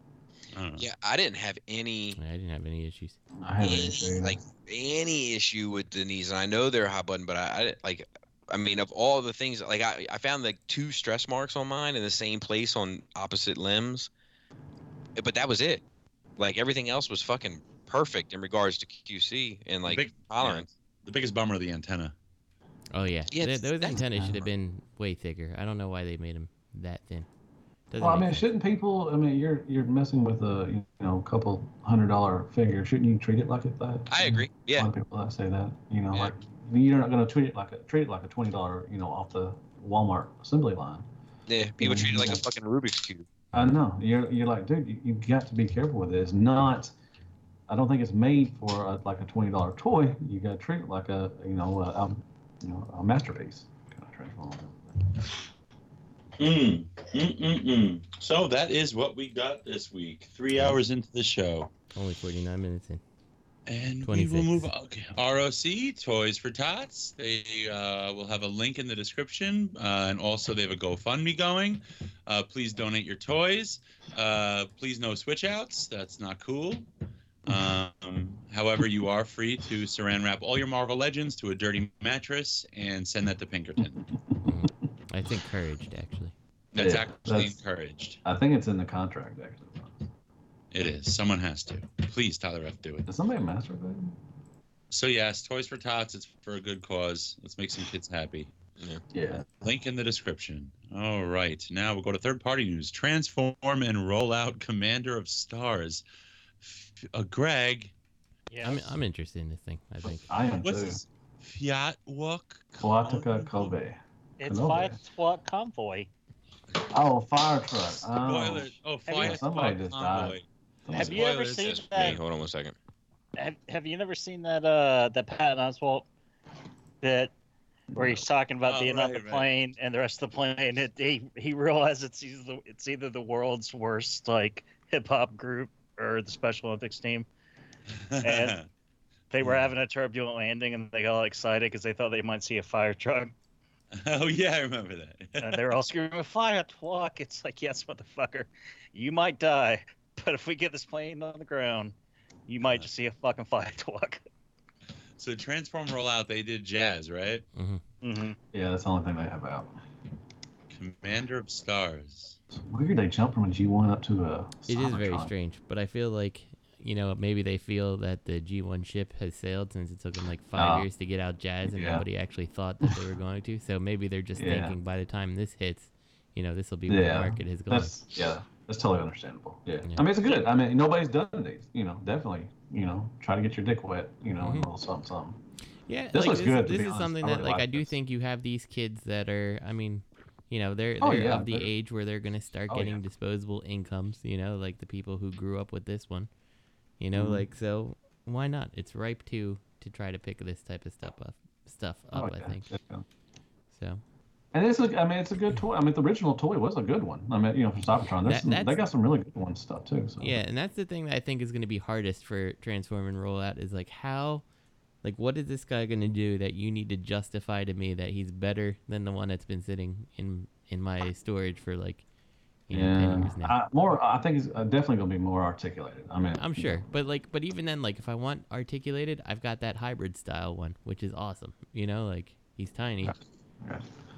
I don't know. yeah i didn't have any I didn't have any issues. I have an any, issue, yeah. like any issue with the knees, and I know they're a hot button, but I, I like, I mean, of all the things, like I, I found like two stress marks on mine in the same place on opposite limbs, but that was it. Like everything else was fucking perfect in regards to QC and like big- tolerance. The biggest bummer of the antenna. Oh yeah, Yeah, Th- it's- those that's antennas the should have been way thicker. I don't know why they made them that thin. Doesn't well, I make mean, sense. shouldn't people? I mean, you're you're messing with a you know couple hundred dollar figure. Shouldn't you treat it like it that? I agree. A lot Yeah, of people that say that. You know, like you're not going to treat it like a treat it like a twenty dollar you know off the Walmart assembly line. yeah. People treat it like a fucking Rubik's cube. I know. You're you're like, dude, you, you got to be careful with this. Not. I don't think it's made for a, like a twenty dollar toy. You got to treat it like a you know a, um you know a masterpiece. Kind of transform. Mm, mm, mm, mm. So that is what we got this week. Three hours into the show, Only 49 minutes in. and we 26. will move. Okay. ROC Toys for Tots. They uh, will have a link in the description, uh, and also they have a GoFundMe going. Uh, please donate your toys. Uh, please no switch outs. That's not cool. Um, however, you are free to saran wrap all your Marvel Legends to a dirty mattress and send that to Pinkerton. It's encouraged actually. That's Yeah, actually that's- encouraged. I think it's in the contract actually. It is. Someone has to. Please, Tyler F. Do it. Does somebody masturbate? So yes, Toys for Tots. It's for a good cause. Let's make some kids happy. Yeah. Link in the description. All right. Now we'll go to third party news. Transform and roll out Commander of Stars. F- Uh, Greg. I'm, I'm interested in this thing. I think. I am What's too. this? Fiat Walk? Kalataka Kobe. It's Kobe. five what convoy. Oh, fire truck. Oh. Spoilers. Oh, Have you- Yeah, somebody just died. Have you ever Spoilers. seen That's me. that? Hold on one second. Have, have you never seen that uh that Patton Oswalt that where he's talking about Oh, being on right, the right. plane and the rest of the plane it, he he realized it's either the, it's either the world's worst like hip hop group or the Special Olympics team and they Hmm. were having a turbulent landing and they got all excited because they thought they might see a fire truck oh yeah, I remember that. and they were all screaming fire truck it's like yes motherfucker you might die but if we get this plane on the ground you might just see a fucking fire truck. so Transform rollout, they did jazz, right? Mm-hmm. Oh. Yeah, that's the only thing they have out. Commander of Stars. Weird, they jumped from a G1 up to a. It is very Cybertron. strange, but I feel like you know maybe they feel that the G1 ship has sailed since it took them like five Ah. years to get out Jazz, and Yeah. nobody actually thought that they were going to. So maybe they're just Yeah. thinking by the time this hits, you know, this will be where the market has gone. That's, yeah, that's totally understandable. Yeah. Yeah. I mean, it's good. I mean, nobody's done these. You know, definitely. You know, try to get your dick wet. You Mm-hmm. know, and a little something, something. Yeah, This like, looks this, good, to This be is honest. something I that, really like, I like do think you have these kids that are. I mean, you know, they're they're Oh, yeah, of the they're- age where they're gonna start Oh, getting disposable incomes. You know, like the people who grew up with this one. You know, Mhm. like so, why not? It's ripe to to try to pick this type of stuff up. Stuff Oh, up, yeah, I think. definitely. So And it's a, I mean, it's a good toy. I mean, the original toy was a good one. I mean, you know, for Cybertron, That- there's some, they that's- got some really good one stuff too. So. yeah, and that's the thing that I think is gonna be hardest for transform and rollout is like how. Like, what is this guy gonna do that you need to justify to me that he's better than the one that's been sitting in in my storage for like, you know, ten Yeah, years now? I, more. I think it's uh, definitely going to be more articulated. I mean, I'm sure, but like, but even then, like, if I want articulated, I've got that hybrid style one, which is awesome. You know, like he's tiny.